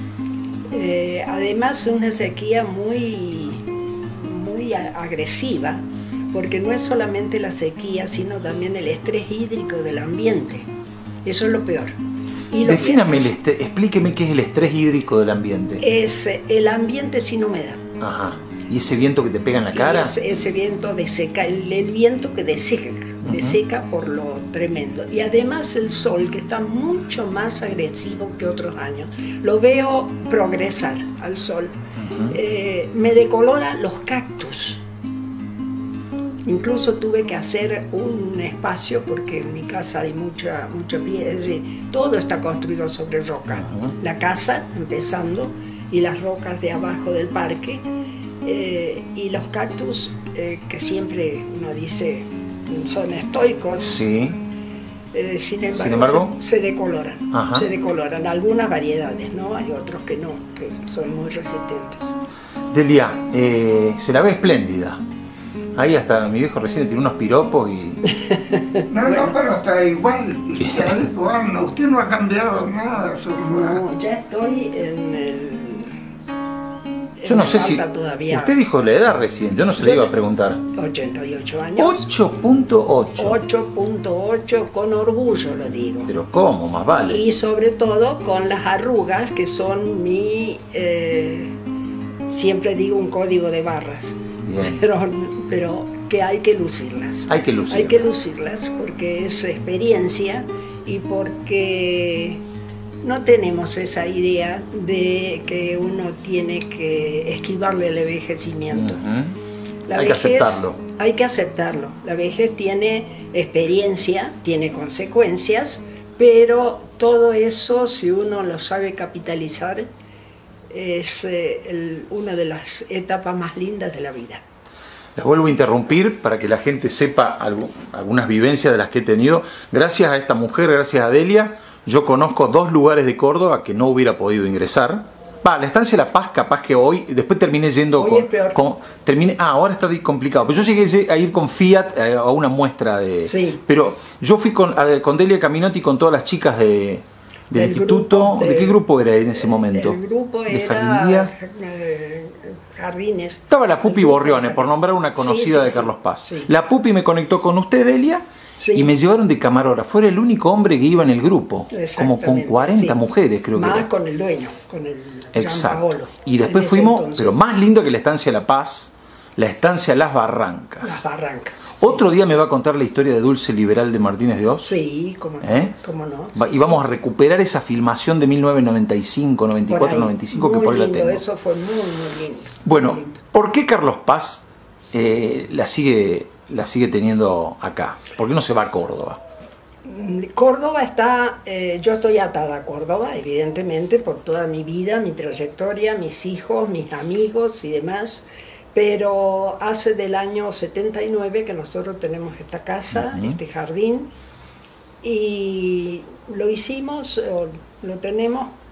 Eh, además, una sequía muy, muy agresiva, porque no es solamente la sequía, sino también el estrés hídrico del ambiente. Eso es lo peor. Y Defíname, el explíqueme qué es el estrés hídrico del ambiente. Es eh, el ambiente sin humedad. Ajá. ¿Y ese viento que te pega en la cara? ese, ese viento deseca, el, el viento que deseca, deseca por lo tremendo. Y además el sol, que está mucho más agresivo que otros años. Lo veo progresar al sol. Eh, me decolora los cactus. Incluso tuve que hacer un espacio porque en mi casa hay mucha, mucha piedra, todo está construido sobre roca. Ujú. La casa, empezando, y las rocas de abajo del parque, eh, y los cactus, eh, que siempre uno dice son estoicos, Sí. eh, sin embargo, Sin embargo. se, se decoloran, Ajá. se decoloran. Algunas variedades, ¿no? Hay otros que no, que son muy resistentes. Delia, eh, se la ve espléndida. Ahí hasta mi viejo recién tiene unos piropos y... No, no, pero está igual, está igual, no, usted no ha cambiado nada, su No, ya estoy en el... Yo no sé si... todavía Usted dijo la edad recién, yo no se le iba a preguntar. 88 años. 8.8. 8.8 con orgullo lo digo. Pero ¿cómo? Más vale. Y sobre todo con las arrugas que son mi, eh, siempre digo un código de barras, Bien. pero, pero que hay que lucirlas. Hay que lucirlas. Hay que lucirlas porque es experiencia y porque no tenemos esa idea de que uno tiene que esquivarle el envejecimiento. La Hay que aceptarlo. Hay que aceptarlo. La vejez tiene experiencia, tiene consecuencias, pero todo eso, si uno lo sabe capitalizar, es eh, el- una de las etapas más lindas de la vida. Les vuelvo a interrumpir para que la gente sepa algu- algunas vivencias de las que he tenido. Gracias a esta mujer, gracias a Delia, yo conozco dos lugares de Córdoba que no hubiera podido ingresar. Va, la estancia La Paz, capaz que hoy, después terminé yendo Hoy con, es peor. con- terminé, ah, ahora está complicado. Pero yo llegué a ir con Fiat eh, a una muestra de. Sí. Pero yo fui con, a- con Delia Caminotti y con todas las chicas de, del, instituto. de, de- qué grupo era en ese momento? El grupo ¿De era eh, Jardines. Estaba la Pupi de por nombrar una conocida sí, de Carlos Paz. La Pupi me conectó con usted, Delia, Sí. y me llevaron de camarógrafo. Era el único hombre que iba en el grupo. Como con Exactamente, 40 sí. mujeres, creo que Más era. con el dueño, con el Exacto. Y después fuimos, entonces. pero más lindo que la estancia La Paz, la estancia Las Barrancas. Las barrancas. Otro día me va a contar la historia de Dulce Liberal de Martínez de Oz. Sí, cómo no. ¿Eh? cómo no. Sí, y vamos sí. a recuperar esa filmación de 1995, 94, Por ahí. 95 que Muy por ahí la lindo, tengo. Eso fue muy, muy lindo. Bueno, Muy lindo. ¿por qué Carlos Paz eh, la, sigue, la sigue teniendo acá? ¿Por qué no se va a Córdoba? Córdoba está, eh, yo estoy atada a Córdoba, evidentemente, por toda mi vida, mi trayectoria, mis hijos, mis amigos y demás, pero hace del año 79 que nosotros tenemos esta casa, este jardín, y lo hicimos, o lo tenemos,